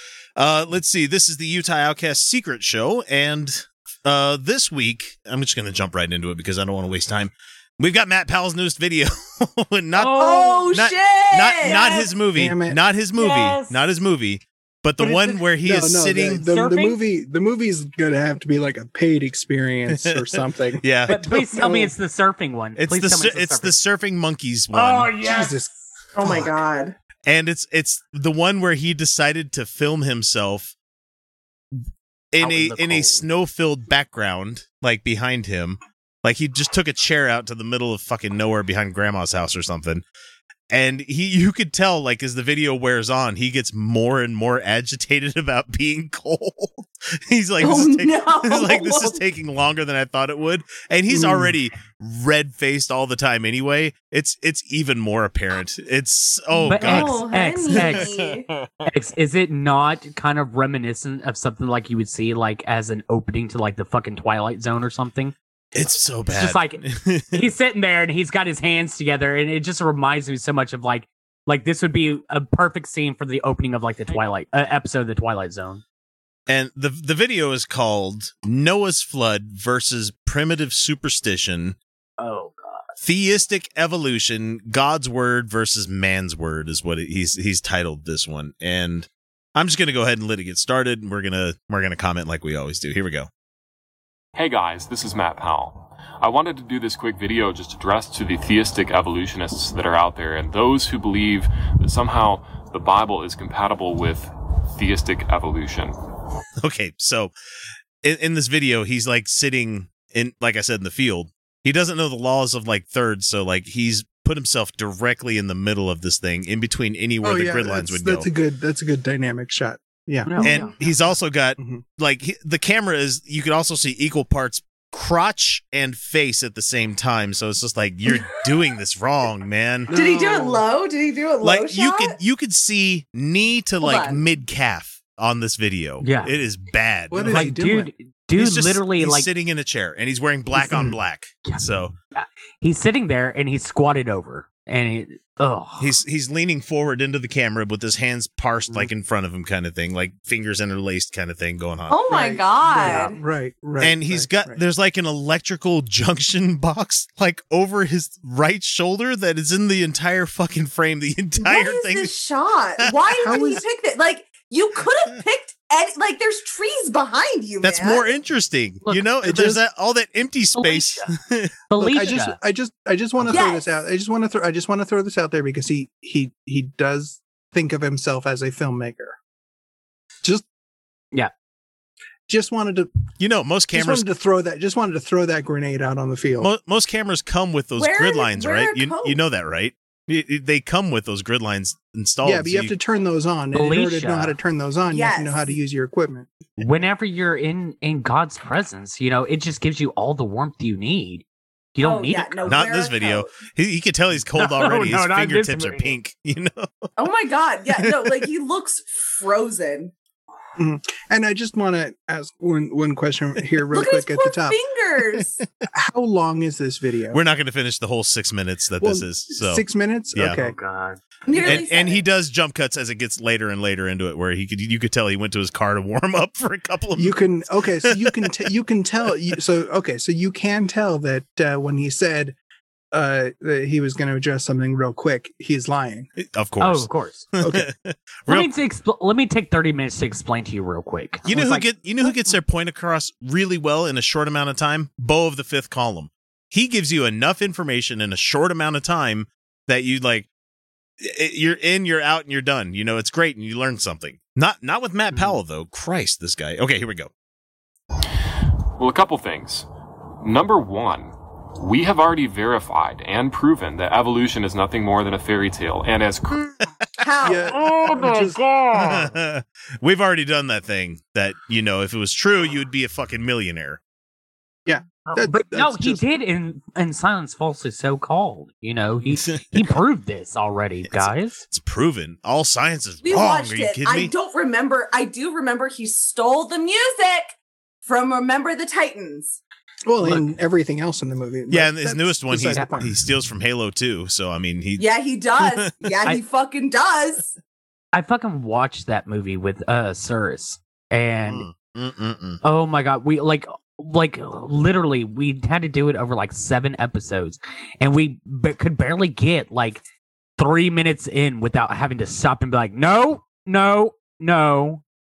Uh, let's see. This is the Utah Outcast Secret Show, and uh, this week, I'm just going to jump right into it because I don't want to waste time. We've got Matt Powell's newest video, and not Oh, not- shit! not not his movie, Damn it. not his movie, Yes. not his movie, but the But it's one a- where he No, is no, the- sitting. The, the, Surfing? movie, the movie's gonna have to be like a paid experience or something. yeah, I But don't please tell me know. it's the surfing one. It's please the tell me sur- it's the surfing. surfing monkeys Oh one, yes! Jesus. Oh my Fuck. god! and it's it's the one where he decided to film himself in Out a in the in a cold. snow filled background, like behind him, like he just took a chair out to the middle of fucking nowhere behind grandma's house or something. And he, you could tell, like as the video wears on, he gets more and more agitated about being cold. He's like, this oh is ta- no! It's like this is taking longer than I thought it would, and he's Mm. already red faced all the time anyway. It's it's even more apparent. It's oh But god, X, X, X, honey. X, is it not kind of reminiscent of something like you would see like as an opening to like the fucking Twilight Zone or something? it's so bad. just he's sitting there and he's got his hands together, and it just reminds me so much of like like this would be a perfect scene for the opening of like the Twilight uh, episode of the Twilight Zone. and the the video is called Noah's Flood versus Primitive Superstition, Oh god! Theistic Evolution, God's Word versus Man's Word is what it, he's he's titled this one. And I'm just gonna go ahead and let it get started, and we're gonna we're gonna comment like we always do. Here we go. Hey guys, this is Matt Powell. I wanted to do this quick video just addressed to the theistic evolutionists that are out there and those who believe that somehow the Bible is compatible with theistic evolution. okay so in, in this video he's like sitting in like i said in the field he doesn't know the laws of like thirds so like he's put himself directly in the middle of this thing in between anywhere Oh, the yeah, grid lines that's, would that's go a good. That's a good dynamic shot. Yeah. Oh, and he's also got Mhm. like he, the camera is you can also see equal parts crotch and face at the same time so it's just like you're doing this wrong man Did he do it No. low? Did he do it low? like you shot? could you could see knee to Hold like on. mid calf on this video Yeah. it is bad What is like he like doing? dude, dude, he's just- literally he's like sitting in a chair and he's wearing black on black. Yeah. So he's sitting there and he's squatted over and it, oh he's he's leaning forward into the camera with his hands parsed Mm-hmm. like in front of him, kind of thing, like fingers interlaced, kind of thing going on. Oh my Right, god! Right. Right. right and he's right, got right. there's like an electrical junction box like over his right shoulder that is in the entire fucking frame. The What entire is thing. this shot? Why How did he is- pick that? Like you could have picked. Any, like there's trees behind you. that's man. more interesting, Look, you know. I There's just- that all that empty space. Look, Felicia. I just, I just, I just want to throw this Yes. out. I just want to throw, I just want to throw this out there because he, he, he does think of himself as a filmmaker. Just, Yeah. Just wanted to, You know, most just cameras wanted to throw that, just wanted to throw that grenade out on the field. Mo- most cameras come with those Oh. Wear- grid lines, wear right? a You, you coat. know that, right? Y- y- They come with those grid lines installed. yeah, but you so have to turn those on. And in order to Alicia. know how to turn those on, you have to know Yes. how to use your equipment. whenever you're in in God's presence, you know, it just gives you all the warmth you need. You don't Oh, need yeah, it. no, Not in wear this a video. coat. he, he can tell he's cold No, already. no, His not this fingertips are video. pink. You know, Oh my god! Yeah, no, like he looks frozen. And I just want to ask one one question here, real Look at his quick poor at the top. fingers. How long is this video? we're not going to finish the whole six minutes that this is. So, Six minutes. Yeah. Oh Okay. God! Nearly and, and he seven. does jump cuts as it gets later and later into it, where he could you could tell he went to his car to warm up for a couple of. You can. Okay. So you can. T- you can tell. You, so okay. So you can tell that uh, when he said uh, that he was going to address something real quick, he's lying. of Oh, course. of course. Okay. let Real- me t- expl- let me take thirty minutes to explain to you real quick. You know It's who like, get you know who gets their point across really well in a short amount of time? Bo of the fifth column. He gives you enough information in a short amount of time that you like i- you're in, you're out, and you're done. You know, it's great and you learn something. Not not with Matt Mhm. Powell though. Christ, this guy. Okay, here we go. Well, a couple things. Number one, we have already verified and proven that evolution is nothing more than a fairy tale, and as cr- How? Yeah. Oh my Just- God! We've already done that thing that, you know, if it was true, you'd be a fucking millionaire. That- but no, that's he just- did in in silence, falsely so called. You know, he he proved this already, guys. It's proven. All science is We wrong. watched Oh, Are you it. kidding I me? don't remember. I do remember he stole the music from Remember the Titans. Well, and everything else in the movie. yeah, but and his that's newest one, he besides the point. he steals from Halo 2. So I mean, he Yeah, he does. Yeah, he I- fucking does. I fucking watched that movie with uh Cyrus and Mm, mm, mm, mm. oh my god, we like like literally we had to do it over like 7 episodes and we b- could barely get like 3 minutes in without having to stop and be like no, no, no.